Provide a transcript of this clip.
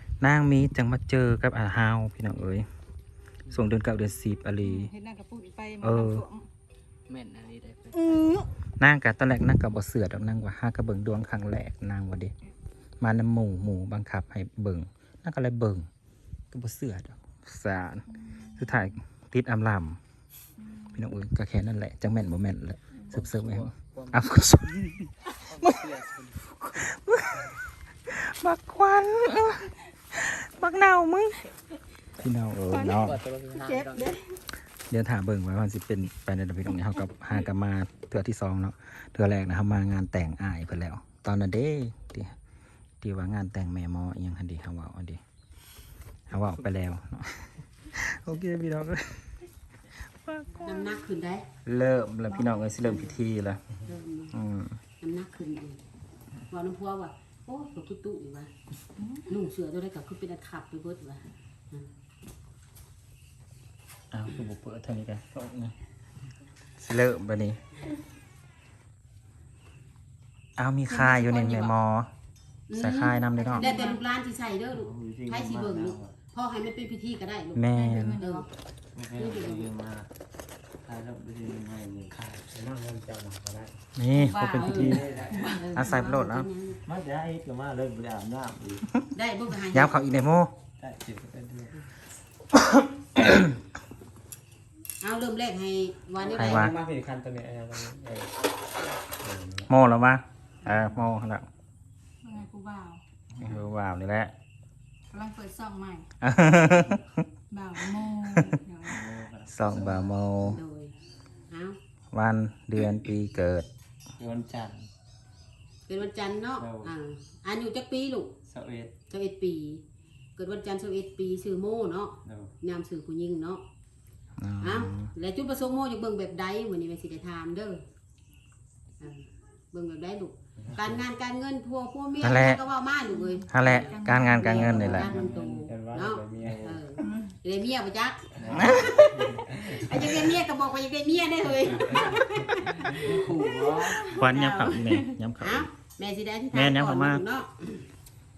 นางมีจังมาเจอกับอาฮาวพี่น้องเอ้ยส่งเดือนเก้าเดือนสิบอลีเห็นนั่งกับพูดไปมาเออน้ำท่วมแม่นอะไรได้ไปอือนางกะตอนแรกนางกับ่เสือดอกนางว่าห้ากระเบิงดวงครั้งแรกนางว่าเด็ มานำหมู่หมู่บังคับให้เบิงนางก็เลยเบิงก็บ่เสือดอกสารสุดท้ายติดอำลำพี่น้องเอ้ยก็แค่นั้นแหละจังแม่นบ่แม่นแหละเสิร์ฟๆไว้ให้อัพสุดเชื่อคนบักควันเอ้อบักเน่ามึงพี่น้องเอ้ยเนาะกอดตัวพี่น้องเจ็บพี่น้องเด้อเดี๋ยวถามเบิ่งไว้ว่าสิเป็นไปในระเบียบตรงนี้เขากับหากันมาเทือที่สองเนาะเทือแรกนะครับมางานแต่งอายเพิ่นแล้ว ตอนนั้นเด้ ที่ว่างานแต่งแม่หมออีหยังคันดีฮาวาอันดีฮาวาไปแล้วเนาะโอเคพี่น้องน้ำหนักขึ้นได้เริ่มแล้วพี่น้องเอ้ยสิเริ่มพิธีแล้วเริ่มอืมน้ำหนักขึ้นเองว่าน้ำพัวว่าโอ้ตัวกุตุอีกว่านุ่งเสือตัวได้กับคือเป็นอันขับไปเบิดว่าอ้าวคือบ่เปิดเท่านี้กันต๊ะนี่สิเริ่มบัดนี้อ้าวมีค่าอยู่ในแม่หมอ ใส่ค่ายนำได้เนาะแล้วแต่ลูกหลานที่ใส่เด้อลูกใช้สีเบิ่งลูกพ่อให้มันเป็นพิธีก็ได้ลูกแม่นเออนี่เขาเป็นพิธีอาศัยโปรดแล้วมาได้ก็มาเลยบริอาบน้ำอีกได้บ่ไปหาย้ำเขาอีกในโมได้เจ็บเป็นเดือนเอาเริ่มแรกให้วันนี้ใครได้วะมาผิดคันตัวนี้อะไรตัวนี้เออโมแล้ววะเออโมแล้วว่าไงกู บ่าวนี่คือว้าวนี่แหละ กำลังเปิดซ่องใหม่บ่าวโมเดี๋ยวสองบาโมโดยเอาวันเดือนปีเกิดวันจันทร์ เป็นวันจันทร์เนาะครับ อ่าอายุจักปีลูกสเอ็ด21ปี เกิดวันจันทร์21ปีชื่อโมเนาะเดี๋ยวนามชื่อผู้หญิงเนาะอืมอ้าวแล้วจุดประสงค์โมจะเบิ่งแบบใดวันนี้ไปสิได้ถามเด้ออ่าเบิ่งแบบใดลูก การงานการเงินพัวพัวเมียนั่ก็ว่ามาหนูเลยนั่นแหละการงานการเงินนี่แหละเออเรียเมียปะจักไอ้จะเรียนเมียก็บอกว่าจะเรียนเมียได้เลยขู่ควันย้ำขับแม่ย้ำขับแม่สีแดงที่แม่เนี่ทายงก่อเข้านมา เนาะ